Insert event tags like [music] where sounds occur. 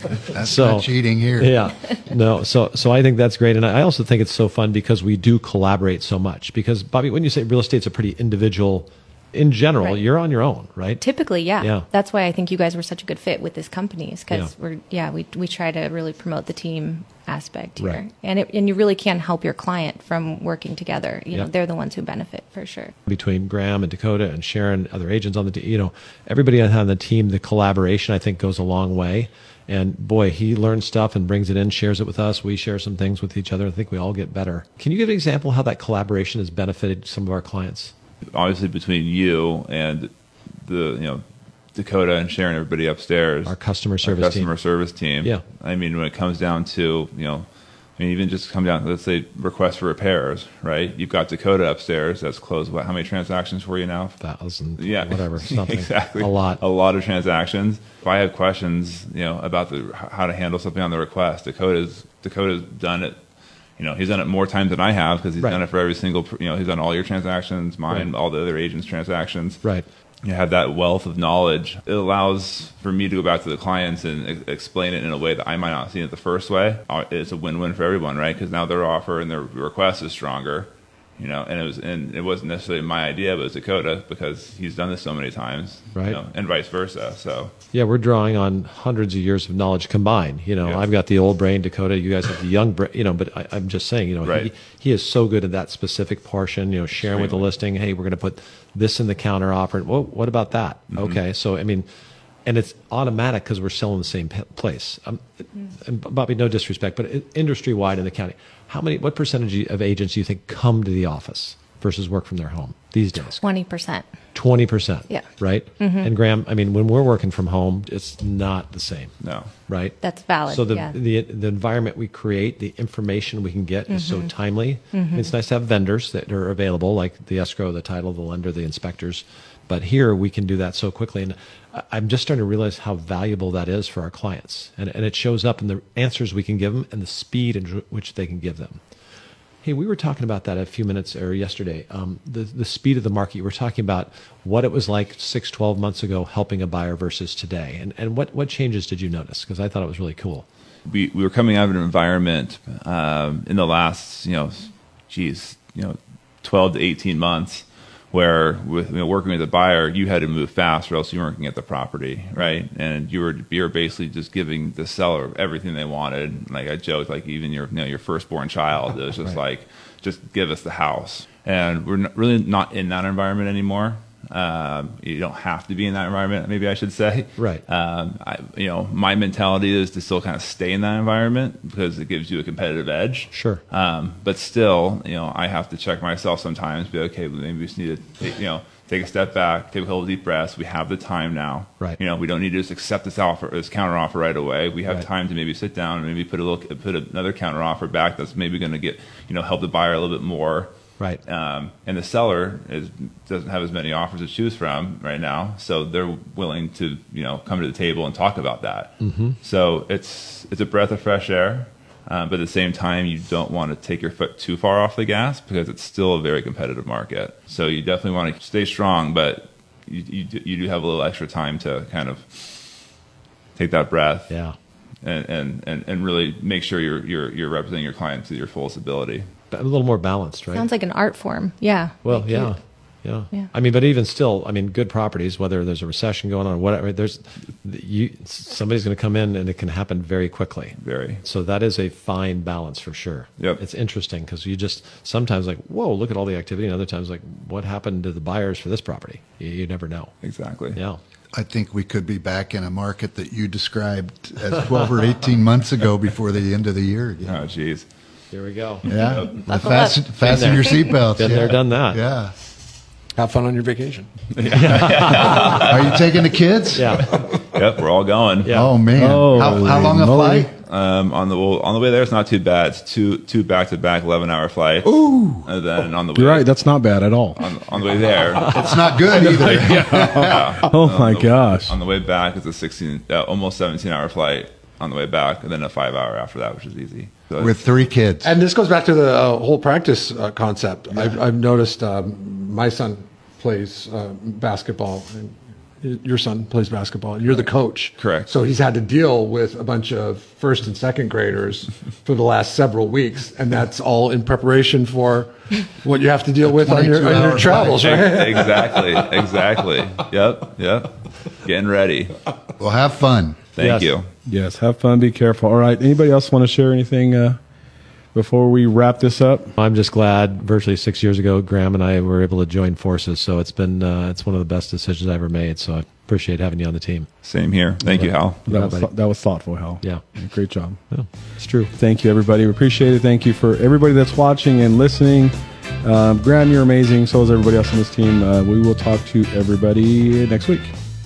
That's So- not cheating here. Yeah. No. So so I think that's great, and I also think it's so fun because we do collaborate so much. Because Bobby, when you say real estate's a pretty individual, in general, Right. you're on your own, right? Typically, yeah. Yeah. That's why I think you guys were such a good fit with this company is because Yeah. we're yeah we we try to really promote the team aspect here, Right. and it, and you really can help your client from working together. You know, Yeah. they're the ones who benefit for sure. Between Graham and Dakota and Sharon, other agents on the team, you know, everybody on the team, the collaboration I think goes a long way. And boy, he learns stuff and brings it in, shares it with us. We share some things with each other. I think we all get better. Can you give an example how that collaboration has benefited some of our clients? obviously between you and the you know Dakota and Sharon, everybody upstairs, Our customer service team. customer service team. Yeah. I mean when it comes down to you know, I mean even just come down. Let's say request for repairs, right? You've got Dakota upstairs. That's closed. What? How many transactions for you now? Thousand, yeah, [laughs] whatever, something, exactly. a lot, a lot of transactions. If I have questions, you know, about the how to handle something on the request, Dakota's Dakota's done it. You know, he's done it more times than I have because he's Right. done it for every single. You know, he's done all your transactions, mine, all the other agents' transactions. right? You have that wealth of knowledge. It allows for me to go back to the clients and ex- explain it in a way that I might not have seen it the first way. Uh, It's a win-win for everyone, right? Because now their offer and their request is stronger. You know, and it was and it wasn't necessarily my idea, but it was Dakota because he's done this so many times, you Right. know, and vice versa. So Yeah, we're drawing on hundreds of years of knowledge combined. You know, Yeah. I've got the old brain, Dakota. You guys have the young brain. You know, but I, I'm just saying, you know, Right. he, he is so good at that specific portion. You know, sharing with the Extremely. listing. Hey, we're going to put this in the counter offer. Well, what about that? Mm-hmm. Okay, so I mean, and it's automatic because we're selling the same p- place. Um, and Bobby, no disrespect, but industry wide in the county, how many? What percentage of agents do you think come to the office versus work from their home these days? Twenty percent. twenty percent. Yeah. Mm-hmm. Right. And Graham, I mean, when we're working from home, it's not the same. no, Right. That's valid, So the yeah. the the environment we create, the information we can get is Mm-hmm. so timely. It's nice to have vendors that are available, like the escrow, the title, the lender, the inspectors. But here we can do that so quickly, and I- I'm just starting to realize how valuable that is for our clients, and and it shows up in the answers we can give them and the speed in which they can give them. Hey, we were talking about that a few minutes or yesterday. Um, the the speed of the market. You were talking about what it was like six, 12 months ago, helping a buyer versus today, and and what what changes did you notice? Because I thought it was really cool. we we were coming out of an environment um, in the last you know, geez, you know, twelve to eighteen months where with you know, working with a buyer, you had to move fast or else you weren't going to get the property, right? And you were you were basically just giving the seller everything they wanted. Like I joked, like even your you know your firstborn child, it was just like just give us the house. And we're not, really not in that environment anymore. Um, you don't have to be in that environment. Maybe I should say. Right. Um, I, you know, my mentality is to still kind of stay in that environment because it gives you a competitive edge. Sure. Um, but still, you know, I have to check myself sometimes. Be okay. well, Maybe we just need to, take, you know, take a step back, take a couple deep breaths. We have the time now. Right. You know, we don't need to just accept this offer, this counter offer right away. We have Right. time to maybe sit down and maybe put a little, put another counter offer back. That's maybe going to get, you know, help the buyer a little bit more. Right. Um, and the seller is, doesn't have as many offers to choose from right now, so they're willing to you know come to the table and talk about that. Mm-hmm. So it's it's a breath of fresh air, um, but at the same time, you don't want to take your foot too far off the gas because it's still a very competitive market. So you definitely want to stay strong, but you you, do- you do have a little extra time to kind of take that breath Yeah. and, and, and, and really make sure you're, you're you're representing your client to your fullest ability. But A little more balanced, right? Sounds like an art form. Yeah. Well, Like you- yeah, yeah. Yeah. I mean, but even still, I mean, good properties, whether there's a recession going on or whatever, there's you somebody's going to come in and it can happen very quickly. Very. So that is a fine balance for sure. Yep. It's interesting because you just sometimes like, whoa, look at all the activity, and other times like, what happened to the buyers for this property? You, you never know. Exactly. Yeah. I think we could be back in a market that you described [laughs] as 12 or 18 months ago before the end of the year again. Oh, jeez. Here we go. Yeah. Well, up. fasten fasten your seatbelts. Been yeah. there, done that. Yeah. Have fun on your vacation. Are you taking the kids? Yeah. [laughs] Yep, we're all going. Yeah. Oh, man. how, how Holy long a moly. flight? Um, on the well, on the way there, it's not too bad. It's two two back to back eleven hour flights. Ooh. And then on the way, You're right. That's not bad at all. on, on the way [laughs] there, It's not good either. Oh my gosh. on the way back, it's a sixteen, uh, almost seventeen hour flight on the way back, and then a five hour after that, which is easy. So With three kids. And this goes back to the uh, whole practice uh, concept. I've, I've noticed um, my son plays uh, basketball, and y- your son plays basketball. You're the coach, Correct. So he's had to deal with a bunch of first and second graders for the last several weeks, and that's all in preparation for what you have to deal with on your, on 22-hour your travels, Ex- [laughs] right? exactly, exactly. Yep, yep. Getting ready. Well, have fun. Thank Yes. you. Yes. Have fun. Be careful. All right. Anybody else want to share anything uh, before we wrap this up? I'm just glad virtually six years ago, Graham and I were able to join forces. So it's been uh, it's one of the best decisions I ever made. So I appreciate having you on the team. Same here. Thank you, Hal. That was buddy. that was thoughtful, Hal. Yeah. Great job. Yeah, it's true. Thank you, everybody. We appreciate it. Thank you for everybody that's watching and listening. Um, Graham, you're amazing. So is everybody else on this team. Uh, we will talk to everybody next week.